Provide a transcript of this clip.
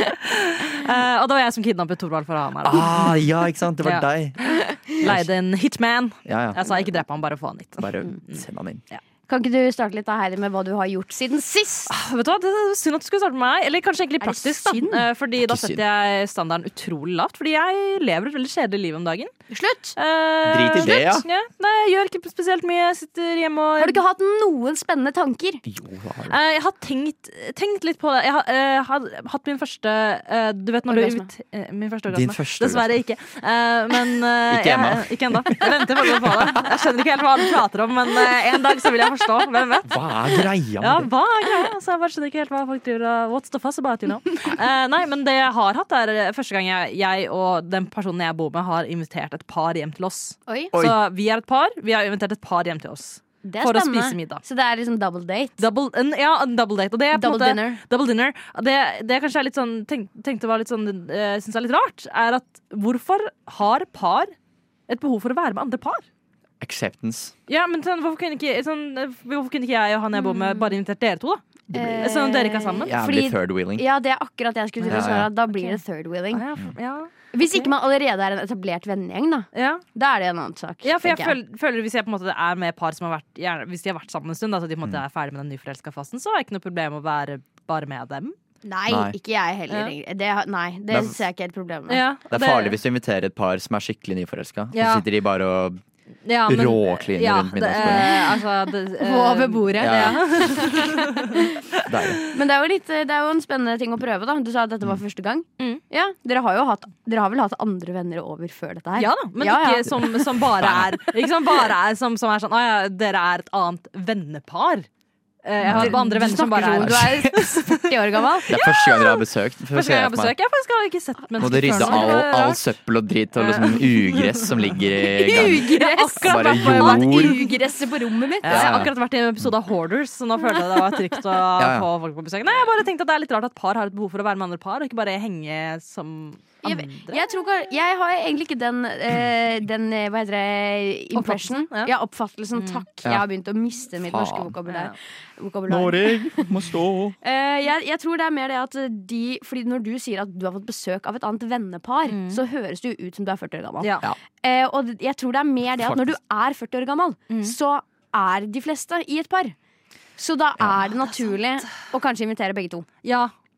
uh, og det var jeg som kidnappet Thorvald for å ha han her. Ah, ja, ikke sant? Det var Ja. deg. Leide en hitman. Ja, ja. Jeg sa ikke drep han, bare få han hit. Bare send ham inn. Kan ikke du starte litt da, Heidi, med hva du har gjort siden sist? Vet du hva, Det er synd at du skulle starte med meg. Eller kanskje egentlig praktisk. da? Eh, Fordi da setter jeg standarden utrolig lavt. Fordi jeg lever et veldig kjedelig liv om dagen. Slutt! Eh, Drit i det, ja. Nei, jeg gjør ikke spesielt mye. Jeg sitter hjemme og Har du ikke hatt noen spennende tanker? Jo, hva har du? Eh, Jeg har tenkt, tenkt litt på det. Jeg har, eh, har hatt min første eh, Du vet når du Orgasme. ut- eh, Min første Din orgasme. første Dessverre ikke. Eh, men Ikke ennå. Ikke ennå. Jeg venter fortsatt på det. Jeg skjønner ikke helt hva du prater om, men en dag så vil jeg forstå. Hvem vet? Hva er greia Ja, med det? hva er greia? Altså, jeg bare skjønner ikke helt hva folk driver og What's the fuss about, you know? Uh, nei, men det jeg har hatt, er eh, første gang jeg, jeg og den personen jeg bor med, har invitert et par hjem til oss. Oi, Oi. Så vi er et par. Vi har invitert et par hjem til oss. det For å spise middag. Så det er liksom double date? Double, ja, double date. Og det er på Double måte, dinner. Double dinner. Det, det kanskje er litt sånn tenk, tenkte var litt sånn uh, Syns er litt rart, er at hvorfor har par et behov for å være med andre par? Acceptance. Ja, men sånn, hvorfor, kunne ikke, sånn, eh, hvorfor kunne ikke jeg og han jeg bor med, bare invitert dere to, da? Blir... Sånn at dere ikke er sammen? Jævlig Fordi- third wheeling. Ja, det er akkurat det jeg skulle til å Ja, svare. ja. Da blir okay. det third wheeling. Ja, ja, Hvis ikke man allerede er en etablert vennegjeng, da. ja. Da er det en annen sak. ja for jeg jeg. føler, føler Hvis jeg på en måte er med par som har vært gjerne, Hvis de har vært sammen en stund, da, så de på en måte er ferdig med den nyforelska fasen, så har jeg ikke noe problem med å være bare med dem. Nei, Nei. ikke jeg heller. Det, har- nei, det det ser jeg ikke helt problemet med. Ja, Det er farlig hvis du inviterer et par som er skikkelig nyforelska. Så sitter de bare og ja, men- råkliner ja, rundt middagsbordet. eh, altså, det, eh, Over bordet. Ja. Men det er, jo litt, det er jo en spennende ting å prøve. da Du sa at dette var første gang. Mm. Ja, Dere har jo hatt Dere har vel hatt andre venner over før dette her? Ja da, men Ja, ja. ikke som, som bare er Ikke som bare er som, som er sånn Å ja, dere er et annet vennepar. Eh, Jeg har andre venner som bare er Du er 40 år gammel. Det er første gang dere har besøkt. Første gang jeg har besøk. Jeg faktisk har ikke sett Må mennesker du rydde all, all søppel og drit og liksom ugress som ligger i gangen. Ugress! Bare jord. ugresset på rommet mitt. Jeg har akkurat vært i en episode av Hoarders, så nå følte jeg det var trygt å ja. få folk på besøk. Nei, jeg bare tenkte at det er litt rart at par har et behov for å være med andre par, og ikke bare henge som Jeg, jeg, tror, jeg har egentlig ikke den, eh, den eh, hva heter det, impression. Oppfattelsen, ja. Ja, oppfattelsen. Takk. Ja. Jeg har begynt å miste mitt Faen. norske vokabular. Ja. vokabular. Norge må stå Eh, jeg, jeg tror det er mer det at de Fordi når du sier at du har fått besøk av et annet vennepar, så høres det jo ut som du er 40 år gammel. Ja. Eh, og jeg tror det er mer det at når du er 40 år gammel, så er de fleste i et par. Så da er det naturlig å kanskje invitere begge to. Ja.